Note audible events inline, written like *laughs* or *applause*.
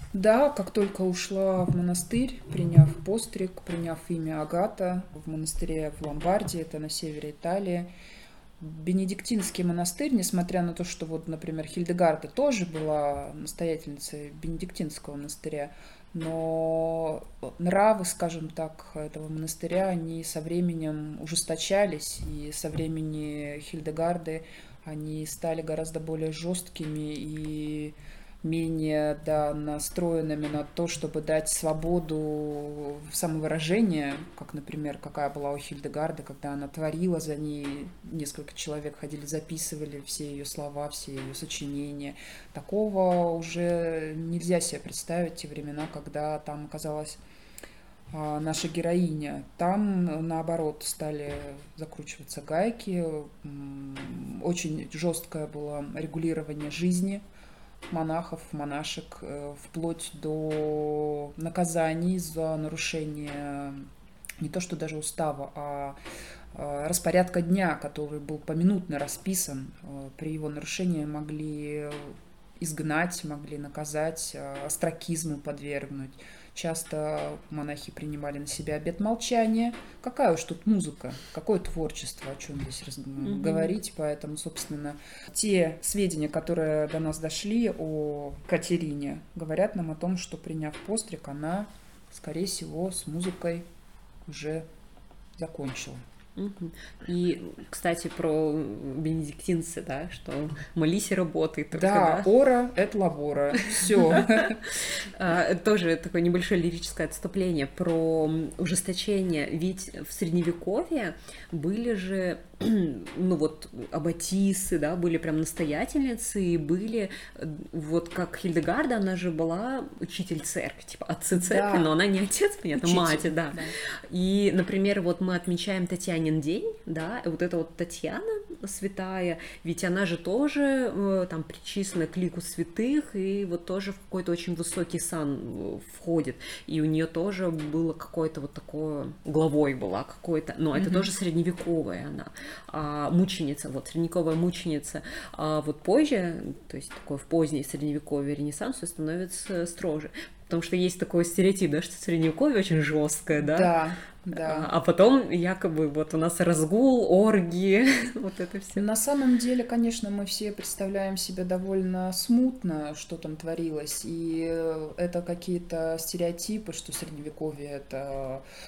Да, как только ушла в монастырь, приняв постриг, приняв имя Агата в монастыре в Ломбардии, это на севере Италии, Бенедиктинский монастырь, несмотря на то, что вот, например, Хильдегарда тоже была настоятельницей Бенедиктинского монастыря, но нравы, скажем так, этого монастыря, они со временем ужесточались, и со времени Хильдегарды они стали гораздо более жесткими и менее да, настроенными на то, чтобы дать свободу самовыражения, как, например, какая была у Хильдегарда, когда она творила за ней, несколько человек ходили, записывали все ее слова, все ее сочинения. Такого уже нельзя себе представить те времена, когда там оказалась а, наша героиня. Там, наоборот, стали закручиваться гайки, очень жесткое было регулирование жизни монахов, монашек, э, вплоть до наказаний за нарушение не то что даже устава, а э, распорядка дня, который был поминутно расписан. Э, При его нарушении могли изгнать, могли наказать, э, остракизму подвергнуть. Часто монахи принимали на себя обет молчания. Какая уж тут музыка, какое творчество, о чем здесь раз- Мгм. говорить. Поэтому, собственно, те сведения, которые до нас дошли о Катерине, говорят нам о том, что приняв постриг, она, скорее всего, с музыкой уже закончила. И, кстати, про бенедиктинцы, да, что молись и работай только, Да, да. ора — это лавора. Все. *laughs* А, Тоже такое небольшое лирическое отступление про ужесточение. Ведь в средневековье были же, *clears throat* ну вот, аббатисы, да, были прям настоятельницы, и были, э, вот как Хильдегарда, она же была учитель церкви, типа отцы церкви, Да. но она не отец, понятно, Учитель, мать, да. да. И, например, вот мы отмечаем Татьянин день, да, и вот эта вот Татьяна святая, ведь она же тоже э, там причислена к лику святых, и вот тоже в какой-то очень высокий сан э, входит, и у нее тоже было какое-то вот такое, главой была какой-то, но это Мгм. тоже средневековая она, а, мученица, вот, средневековая мученица, а вот позже, то есть такое в позднее средневековье Ренессансу становится строже, потому что есть такой стереотип, да, что средневековье очень жесткое, да, Да, да. а потом якобы вот у нас разгул, оргии, *laughs* вот это все. На самом деле, конечно, мы все представляем себе довольно смутно, что там творилось, и это какие-то стереотипы, что средневековье это